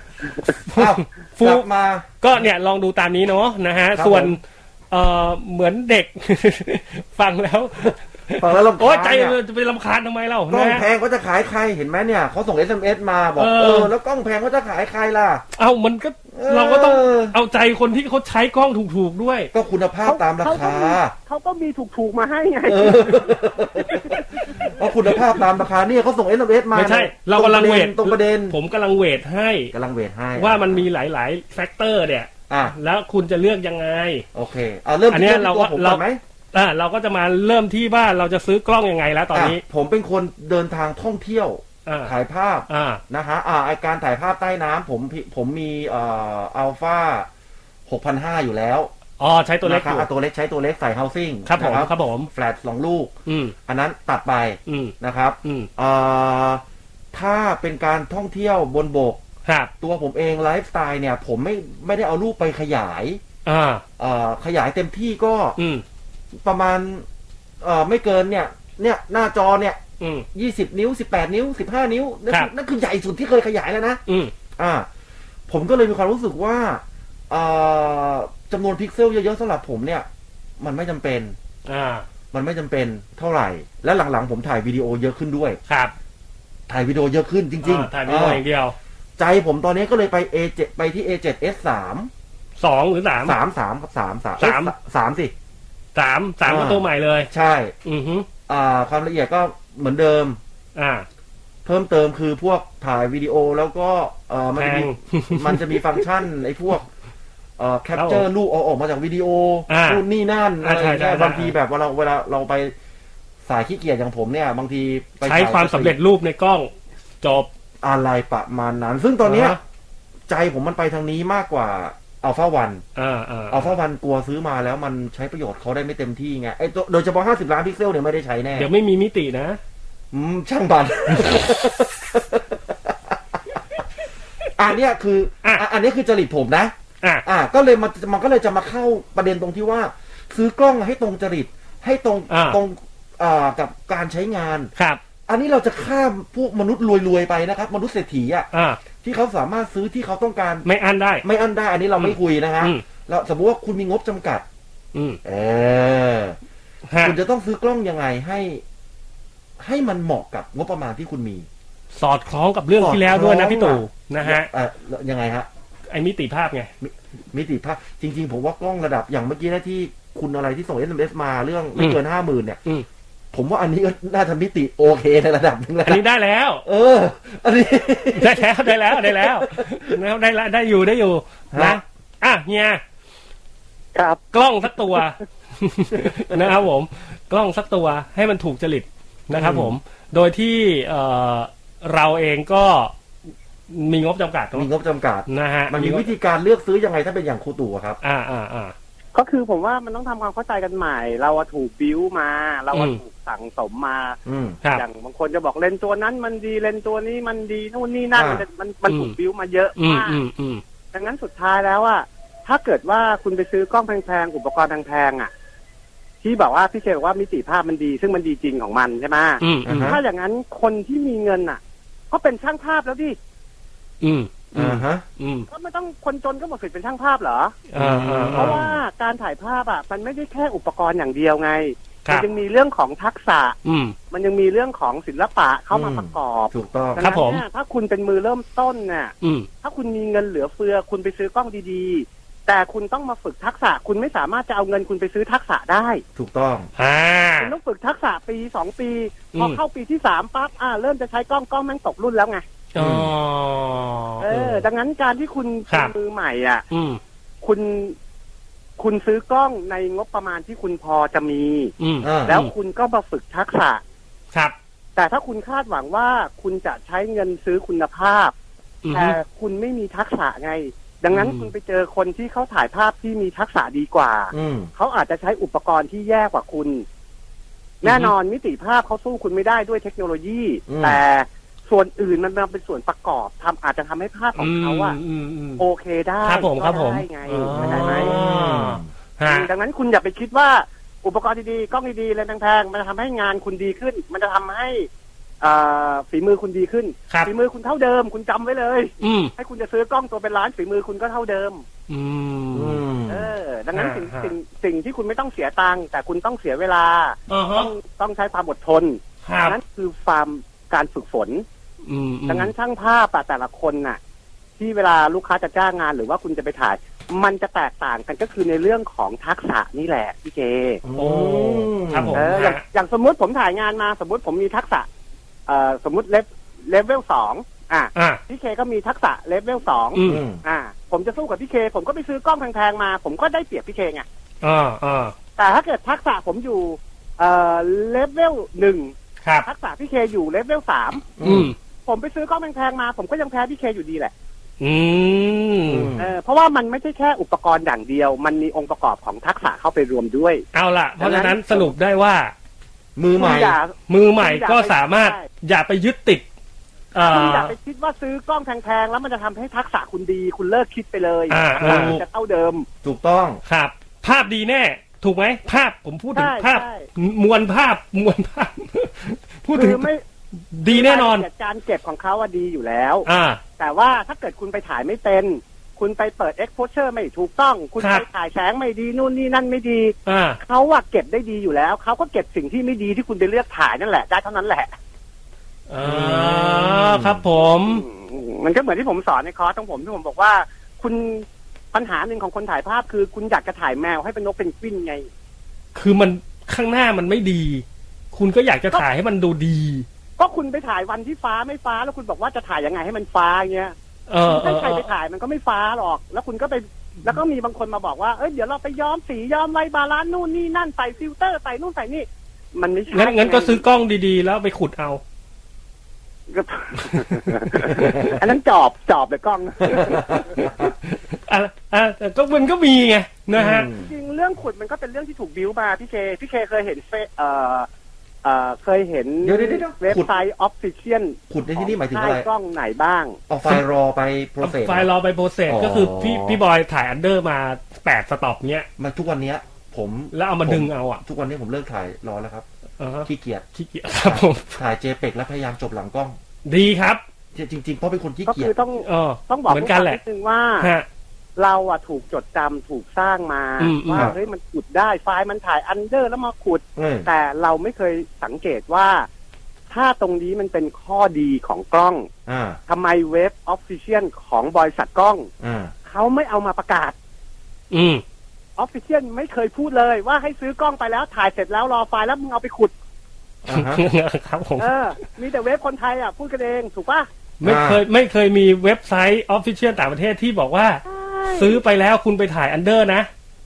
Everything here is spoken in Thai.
อ้าว ฟู กลับมา ก็เนี่ยลองดูตามนี้เนาะนะฮะ ครับ ส่วน ผม เออเหมือนเด็ก ฟังแล้ว ฟังแล้วลำ โอ้ย คาญ ใจ เนี่ย มันจะไปลำคาญทำไมเล่าก ล้อง นะฮะ แพงก็จะขายใครเห็นไหมเนี่ยเขาส่ง SMS มาบอก เออ เออแล้วกล้องแพงก็จะขายใครล่ะ เอามันก็ เออ เราก็ต้องเอาใจคนที่เขาใช้กล้องถูกๆด้วย ก็คุณภาพตามรา เขก็ คา มีเขาก็มีถูกๆมาให้ไง เออ เพราะคุณภาพตามราคาเนี่ยเขาส่ง s อ s มา ไม่ใช่ นะ เรากำลังเวท ตรงประเด็น ผมกำลังเวทให้ กำลังเวทให้ ว่ามันมีหลาย ๆ แฟกเตอร์เนี่ย อ่ะ แล้วคุณจะเลือกยังไง โอเคเอาเริ่ม อัน ที่ เนี้ย เรื่องที่ตัว เราก็ ผม เรา ก่อนไหม อ่ะเราก็จะมาเริ่มที่ว่าเราจะซื้อกล้องยังไงแล้วตอนนี้ ะผมเป็นคนเดินทางท่องเที่ยว อ่า ถ่ายภาพ อ่า นะฮะอ่าไอ้การถ่ายภาพใต้น้ำผมพี่ผมมีเอ่ออัลฟา6,500 อยู่แล้ว อ๋อ ใช้ตัวเล็กอนะครั ยู่ บอ่ะตัวเล็กใช้ตัวเล็กใส่ housing ครับผม นะครับ ผม แฟลตสองลูก อืม อันนั้นตัดไป อืม นะครับ อืม อ่าถ้าเป็นการท่องเที่ยวบนบก ครับ ตัวผมเองไลฟ์สไตล์เนี่ย ผมไม่ไม่ได้เอารูปไปขยาย อ่า เอ่อขยายเต็มที่ก็ อืม ประมาณเอ่อไม่เกินเนี่ย เนี่ยหน้าจอเนี่ย อืม ยี่สิบนิ้วสิบแปดนิ้วสิบห้านิ้วนั่น ครับคือนั่นคือใหญ่สุดที่เคยขยายแล้วนะ อืม อ่า ผมก็เลยมีความรู้สึกว่าเอ่อจำนวนพิกเซลเยอะๆสำหรับผมเนี่ย มันไม่จำเป็น อ่า มันไม่จำเป็นเท่าไหร่ และหลังๆผมถ่ายวิดีโอเยอะขึ้นด้วย ครับ ถ่ายวิดีโอเยอะขึ้นจริง อ่า ๆ ถ่ายวิดีโออย่าง อ่า เดียว ใจผมตอนนี้ก็เลยไป A7 ไปที่ A7S3 สองหรือสาม สามสามครับสามสาม สาม เอ้ยสามสิ สาม สาม อ่า ก็ตัวใหม่เลย ใช่ อือฮึ อ่าความละเอียดก็เหมือนเดิม อ่า เพิ่มเติมคือพวกถ่ายวิดีโอแล้วก็เออมันจะแพมีง มันจะมีฟังก์ชันไอ้พวกเอ่อแคปเจอ ครับ ร์ลูกเอาออกมาจากวิดีโอ อ่านู่ นู่นนี่นั่น อ่า อะไรอย่าง ใช่ เงี้ ใช่ ยบางที ใช่ แบบว่าเราเวลาเราไปสายขี้เกียจอย่างผมเนี่ย บางทีไป ใช้ ถ่ย ความสำเร็จรูปในกล้อง จบ อะไรประมาณนั้น ซึ่งตอนเนี้ย อ่าฮะ ใจผมมันไปทางนี้มากกว่าอัลฟาวัน อ่าอ่า อัลฟาวันกลัวซื้อมาแล้วมันใช้ประโยชน์เขาได้ไม่เต็มที่ไงไอ้ตัวโดยเฉพาะ 50 ล้านพิกเซลเนี่ยไม่ได้ใช้แน่ เดี๋ยวไม่มีมิตินะ อืมช่างบัน อันเนี้ยคืออ่ะอันเนี้ยคือจริตผมนะ อ่ะ อ่ะก็เลยมันมันก็เลยจะมาเข้าประเด็นตรงที่ว่า ซื้อกล้องให้ตรงจริต ให้ตรง อ่า ตรงอ่ากับการใช้งาน ครับ อันนี้เราจะข้ามพวกมนุษย์รวยๆไปนะครับ มนุษย์เศรษฐีอ่ะ อ่า ที่เขาสามารถซื้อที่เขาต้องการ ไม่อั้นได้ ไม่อันได้อันนี้เราไม่คุยนะฮะ อืม เราสมมติว่าคุณมีงบจำกัด อืม เออ ฮะ คุณจะต้องซื้อกล้องยังไงให้ ให้มันเหมาะกับงบประมาณที่คุณมี สอดคล้องกับเรื่องที่แล้วด้วยนะพี่ตู่ นะฮะ เอ่อยังไงฮะ ไอ้มิติภาพไง มิติภาพจริง ๆ ผมว่ากล้องระดับอย่างเมื่อกี้นะที่คุณอะไรที่ส่ง SMS มาเรื่องไม่เกินห้าหมื่นเนี่ย อืม ผมว่าอันนี้ก็น่าจะมิติโอเคในระดับหนึงแล้ว อันนี้ได้แล้ว เออ อันนี้ ได้แล้วได้แล้วได้แล้วนะครับได้แล้วได้อยู่ได้อยู่นะ ฮะ อ่ะเฮีย ครับ กล้องสักตัว นะครับผม กล้องสักตัวให้มันถูกจริตนะครับผม โดยที่เอ่อเราเองก็มีงบจำกัดเน มี อะ งบจำกัด นะฮะ มันมี งบ วิธีการเลือกซื้อยังไงถ้าเป็นอย่างครูตู่อะครับ อ่าอ่าอ่า ก็คือผมว่ามันต้องทำความเข้าใจกันใหม่ เราอะถูกบิ้วมา เราอะ อืม ถูกสั่งสมมา อืม ครับ อย่างบางคนจะบอกเลนส์ตัวนั้นมันดีเลนส์ตัวนี้มันดีนู่นนี่นั่นมัน อ่า จะมันมันถูก อืม บิ้วมาเยอะ อืม มาก อืมอืม ดังนั้นสุดท้ายแล้วอ่ะถ้าเกิดว่าคุณไปซื้อกล้องแพงๆอุปกรณ์แพงๆอ่ะ ที่บอกว่าพี่เชบอกว่ามิติภาพมันดี ซึ่งมันดีจริงของมันใช่ไหม อืมอืม ฮะ ถ้าอย่างนั้นคนที่มีเงินอ่ะ ก็เป็นช่างภาพแล้วดิ อืมอื อ่าม ฮะ อืม ก็ไม่ต้องคนจนก็หมดสิทธิ์เป็นช่างภาพเหรอ อ่าอ่า เ เพ อ่า ราะว่าการถ่ายภาพอ่ะมันไม่ได้แค่อุปกรณ์อย่างเดียวไง ค มั รับ ยังมีเรื่องของทักษะ อืม มันยังมีเรื่องของศิลปะเข้ามาประกอบ ถูกต้อง ครับผม ดังนั้นเนี่ยถ้าคุณเป็นมือเริ่มต้นเนี่ย อืม ถ้าคุณมีเงินเหลือเฟือ คุณไปซื้อกล้องดีๆ แต่คุณต้องมาฝึกทักษะ คุณไม่สามารถจะเอาเงินคุณไปซื้อทักษะได้ ถูกต้อง อ่า คุณต้องฝึกทักษะปีสองปี อืม พอเข้าปีที่สามปั๊บอ่าเริ่มจะใช้กล้องกล้องแม่งตกรุ่นแล้วไง อ๋อ เออ ดังนั้นการที่คุณ ครับ เป็นมือใหม่อ่ะ อืม คุณ คุณซื้อกล้องในงบประมาณที่คุณพอจะมี อืม อ่า แล้วคุณก็มาฝึกทักษะ ครับ แต่ถ้าคุณคาดหวังว่าคุณจะใช้เงินซื้อคุณภาพ อืม แต่คุณไม่มีทักษะไง ดังนั้น อืม คุณไปเจอคนที่เขาถ่ายภาพที่มีทักษะดีกว่า อืม เขาอาจจะใช้อุปกรณ์ที่แย่กว่าคุณ แน่นอนมิติภาพเขาสู้คุณไม่ได้ด้วยเทคโนโลยี อืม แต่ส่วนอื่นมันมาเป็นส่วนประกอบทำอาจจะทำให้ภาพของเขาอะ อืมอืม โอเคได้ ครับผมครับผม ก็ได้ไงเข้าใจไหม อ๋อ ฮะ ดังนั้นคุณอย่าไปคิดว่าอุปกรณ์ดีๆกล้องดีๆเลนส์แพงๆมันจะทำให้งานคุณดีขึ้น มันจะทำให้เอ่อฝีมือคุณดีขึ้น ครับ ฝีมือคุณเท่าเดิม คุณจำไว้เลย อืม ให้คุณจะซื้อกล้องตัวเป็นล้านฝีมือคุณก็เท่าเดิม อืม อืม เออ ดังนั้นสิ่ง ฮะ สิ่งสิ่งที่คุณไม่ต้องเสียตังค์แต่คุณต้องเสียเวลา อ่าฮะ ต้องต้องใช้ความอดทน ครับ นั่นคือความการฝึกฝน อืมอืม ดังนั้นช่างภาพอะแต่ละคนน่ะ ที่เวลาลูกค้าจะจ้างงานหรือว่าคุณจะไปถ่าย มันจะแตกต่างกันก็คือในเรื่องของทักษะนี่แหละพี่เค โอ้ครับผม เอออย่าง ฮะ อย่างสมมติผมถ่ายงานมาสมมติผมมีทักษะเอ่อสมมติเลเลเวลสองอ่ะ อ่ะ พี่เคก็มีทักษะเลเวลสอง อืม อืม อ่า ผมจะสู้กับพี่เค ผมก็ไปซื้อกล้องแพงๆมา ผมก็ได้เปรียบพี่เคไง อ่าอ่า แต่ถ้าเกิดทักษะผมอยู่เอ่อเลเวลหนึ่ง ครับ ทักษะพี่เคอยู่เลเวลสาม อืม ผมไปซื้อกล้องแพงๆมา ผมก็ยังแพ้พี่เคอยู่ดีแหละ อืม เออเพราะว่ามันไม่ใช่แค่อุปกรณ์อย่างเดียว มันมีองค์ประกอบของทักษะเข้าไปรวมด้วย เอาล่ะ เพราะฉะนั้นสรุปได้ว่า มือใหม่ คุณอย่า มือใหม่ก็สามารถอย่าไปยึดติดเอ่ คุณอย่า อ ไปคิดว่าซื้อกล้องแพงๆ แล้วมันจะทำให้ทักษะคุณดี คุณเลิกคิดไปเลย อ่า ทักษะมันจะเท่าเดิม ถูกต้อง ครับ ภาพดีแน่ ถูกไหม ภาพผมพูดถึง ใช่ ภาพ ใช่ มวลภาพมวลภาพ พูดถึ คื ง อไม่ ดีแน่นอน รายละเยดการเก็บของเขาอะดีอยู่แล้ว อ่า แต่ว่าถ้าเกิดคุณไปถ่ายไม่เป็น คุณไปเปิด exposure ไม่ถูกต้อง คุณ ครั ไป บ ถ่ายแสงไม่ดีนู่นนี่นั่นไม่ดี อ่า เขาอะเก็บได้ดีอยู่แล้ว เขาก็เก็บสิ่งที่ไม่ดีที่คุณไปเลือกถ่ายนั่นแหละ ได้เท่านั้นแหละ อ่า ม ครับผม อืมมันก็เหมือนที่ผมสอนในคอร์สของผมที่ผมบอกว่า คุณปัญหาหนึ่งของคนถ่ายภาพคือคุณอยากจะถ่ายแมวให้เป็นนกเป็นกวินไง คือมันข้างหน้ามันไม่ดี คุณก็อยากจะถ่ายให้มันดูดี ก็คุณไปถ่ายวันที่ฟ้าไม่ฟ้า แล้วคุณบอกว่าจะถ่ายยังไงให้มันฟ้าเงี้ย เออเอ ถ้า อ ใค เอ ร อ ไปถ่ายมันก็ไม่ฟ้าหรอก แล้วคุณก็ไป แล้วก็มีบางคนมาบอกว่า เอ้ยเดี๋ยวเราไปย้อมสีย้อมไลท์บาลานซ์นู่นนี่นั่นใส่ฟิลเตอร์ใส่นู่นใส่นี่ มันไม่ใช่ งั้นงั้นก็ซื้อกล้องดีๆ แล้วไปขุดเอา ก็ อันนั้นจอบจอบเลยกล้อง อ่ะอ่ะแต่ก็มันก็มีไงนะฮะ จริงเรื่องขุดมันก็เป็นเรื่องที่ถูกบิ้วมาพี่เคพี่เคเคยเห็นเฟซเอ่อเอ่อเคยเห็น เดี๋ยวเดี๋ยวเดี๋ยว เว็บไซต์ออฟฟิเชียล ขุดในที่นี่หมายถึงอะไร กล้องไหนบ้าง เอาไฟล์รอไปโปรเซส ไฟล์รอไปโปรเซส อ๋อ ก็คือพี่พี่บอยถ่ายอันเดอร์มาแปดสต็อปเนี้ย มันทุกวันเนี้ย ผม แล้วเอามาดึง ผ เอาอ่ะ ทุกวันนี้ผมเลิกถ่ายรอแล้วครับ อ่าฮะ ขี้เกียจ ขี้เกียจครับผม ถ่ายเจเปกแล้วพยายามจบหลังกล้อง ดีครับ จริงๆ เพราะเป็นคนขี้ ก็ เกีย คื จ อต้อง เออ ต้องบอก เหมือนกันแหละ ผู้ฟังดนึงว่า ฮะ เราอะถูกจดจำถูกสร้างมา อืมอืม ว่า ครับ เฮ้ยมันขุดได้ไฟล์มันถ่ายอันเดอร์แล้วมาขุด เออ แต่เราไม่เคยสังเกตว่า ถ้าตรงนี้มันเป็นข้อดีของกล้อง อ่า ทำไมเว็บออฟฟิเชียลของบริษัทกล้อง อ่า เขาไม่เอามาประกาศ อืม ออฟฟิเชียลไม่เคยพูดเลยว่าให้ซื้อกล้องไปแล้วถ่ายเสร็จแล้วรอไฟล์แล้วมึงเอาไปขุด อ่าฮะ ครับผม เออ มีแต่เว็บคนไทยอะพูดกันเองถูกปะ ไม่เคยไม่เคยมีเว็บไซต์ออฟฟิเชียลต่างประเทศที่บอกว่า ซื้อไปแล้วคุณไปถ่ายอันเดอร์นะ